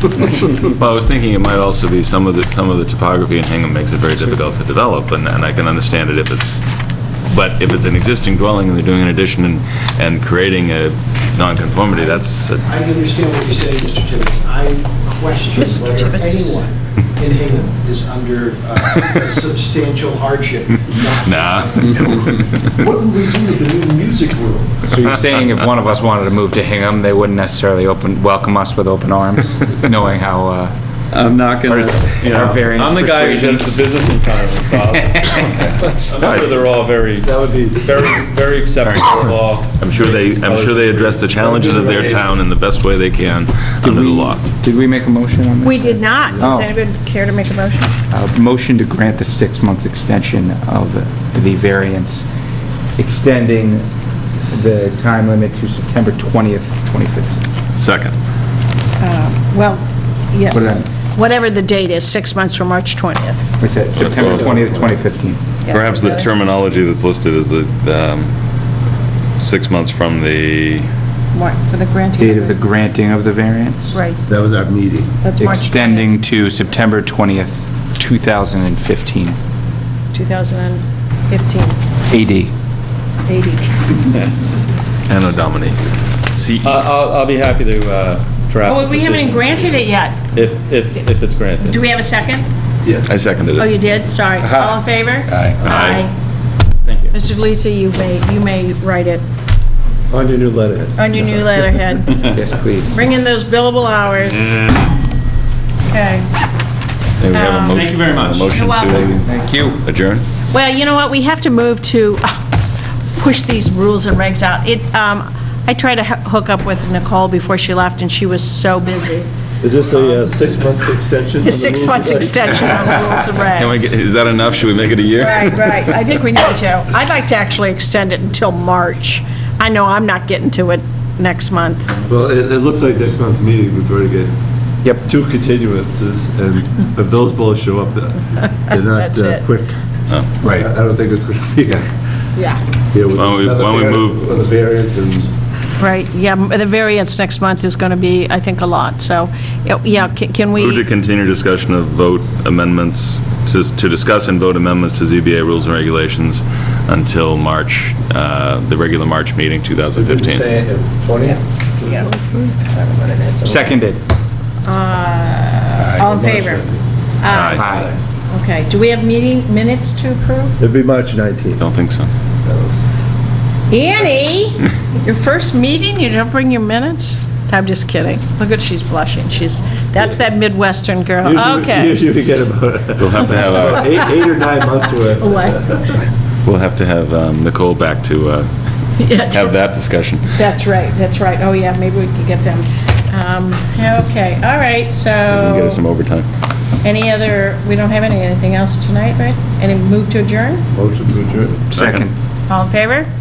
Well, I was thinking it might also be some of the, some of the topography in Hingham makes it very difficult to develop, and, and I can understand it if it's, but if it's an existing dwelling and they're doing an addition and, and creating a nonconformity, that's, a- I understand what you're saying, Mr. Tibbetts. I question Mr. whether Tibbetts. anyone in Hingham is under uh, substantial hardship. not- Nah. What would we do with the new music room? so you're saying if one of us wanted to move to Hingham, they wouldn't necessarily open, welcome us with open arms, knowing how, uh, I'm not gonna- Our- you know, our variance I'm the guy who does persuasion. the business environment, so I'll just- I'm sure they're all very, That would be, very, very acceptable law. I'm sure they, I'm sure they address the challenges of their town in the best way they can under the law. did we make a motion on this? We did not. Oh. Does anybody care to make a motion? A motion to grant the six-month extension of the- the variance, extending the time limit to September 20th, 2015. Second. Well, yes. What then? Whatever the date is, six months from March 20th. What's that, September 20th, 2015? Yeah. Perhaps the terminology that's listed is the, um, six months from the, Mark, for the granting. Date of the granting of the variance? Right, that was our meeting. that's March 20th, Extending to September 20th, 2015, 2015, AD. 80. Uh, Anno Domini. C E I- Uh, I'll, I'll be happy to uh, draft Oh, a we haven't even decision granted it yet. If, if, if it's granted. Do we have a second? I seconded Oh, it. you did? Sorry. All in favor? Uh, uh-huh. Aye. Thank you. Mr. Delisi, you may, you may write it On your new letterhead. on your new letterhead. Yes, please. Bring in those billable hours. Okay. Maybe we have a motion- Thank you very much. a Motion Um, You're welcome. to Thank you. adjourn? Well, you know what, we have to move to uh, push these rules and regs out. It, um, I tried to ho- hook up with Nicole before she left, and she was so busy. Is this a uh, six-month extension? on the The six rules months of- extension on the rules and regs. Can we, get- is that enough? Should we make it a year? Right, right, I think we need to. I'd like to actually extend it until March. I know I'm not getting to it next month. Well, it, it looks like next month's meeting, we've already got Yep. two continuances, and if those both show up, they're they're not That's uh, it. quick. Right. I I don't think it's going to be. Yeah. Why Why don't we- why don't we move- On the variance and Right, yeah, m- the variance next month is going to be, I think, a lot, so, yeah, yeah, ca- can Move to we, continue discussion of vote amendments, to to discuss and vote amendments to ZBA rules and regulations until March, uh, the regular March meeting, 2015. say 20? Seconded. all in favor? Aye. Aye. Okay, do we have meeting minutes to approve? It'd be March 19th. Don't think so. Annie, your first meeting, you don't bring your minutes? I'm just kidding. Look at, she's blushing. She's, that's that Midwestern girl. Usually- Okay. Usually we get about We'll have to have, about uh, eight, eight or nine months worth. Oh, What? we'll have to have um, Nicole back to uh, have Yeah, that discussion. That's right, that's right. Oh, yeah, maybe we could get them. Um, Okay, all right, Get us some so, overtime. any other, we don't have any, anything else tonight, right? Any move to adjourn? Motion to adjourn. Second. All in favor?